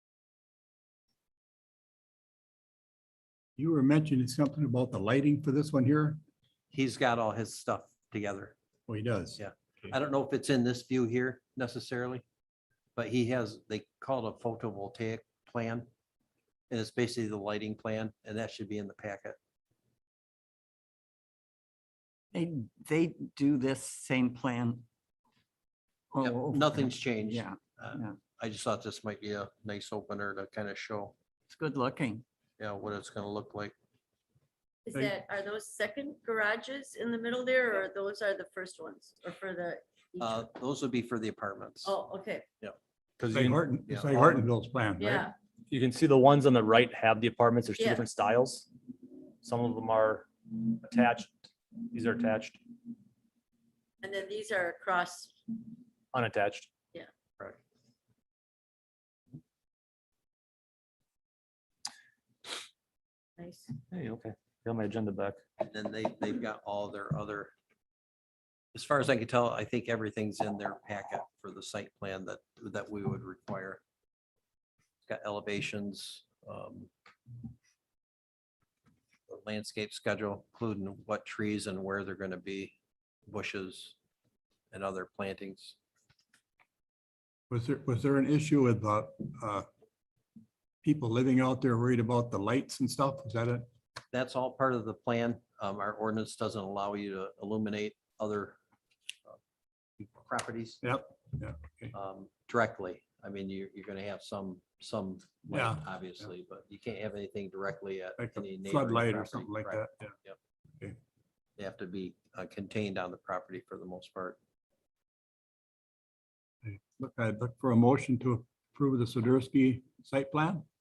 You were mentioning something about the lighting for this one here. He's got all his stuff together. Oh, he does. Yeah. I don't know if it's in this view here necessarily, but he has, they call it a photovoltaic plan. And it's basically the lighting plan, and that should be in the packet. they, they do this same plan. all Yep, over. Nothing's changed. Oh, Yeah, Uh, yeah. I just thought this might be a nice opener to kind of show, it's good looking. you know, what it's gonna look like. Is that, are those second garages in the middle there or those are the first ones or for the? each Uh, one? those would be for the apartments. Oh, okay, Because Like Horton, yeah. it's like Hortonville's plan, right? yeah, you can see the ones on the right have the apartments. There's two Yeah. different styles. Some of them are attached. These are attached, and then these are across, unattached. nice, Hey, okay. Got my agenda back. And then they, they've got all their other. As far as I can tell, I think everything's in their packet for the site plan that, that we would require. It's Got elevations, um. the Landscape schedule, including what trees and where they're gonna be, bushes and other plantings. Was there, was there an issue with the uh, people living out there worried about the lights and stuff? Is that it? That's all part of the plan. Um, our ordinance doesn't allow you to illuminate other uh, properties. Yep, yeah, okay. um, directly. I mean, you're, you're gonna have some, some, light, Yeah, obviously, but you can't have anything directly at Like any a neighboring floodlight or property. something like Correct. that? Yeah. They have to be uh, contained on the property for the most part. Look, I'd look for a motion to approve the Soderski site plan.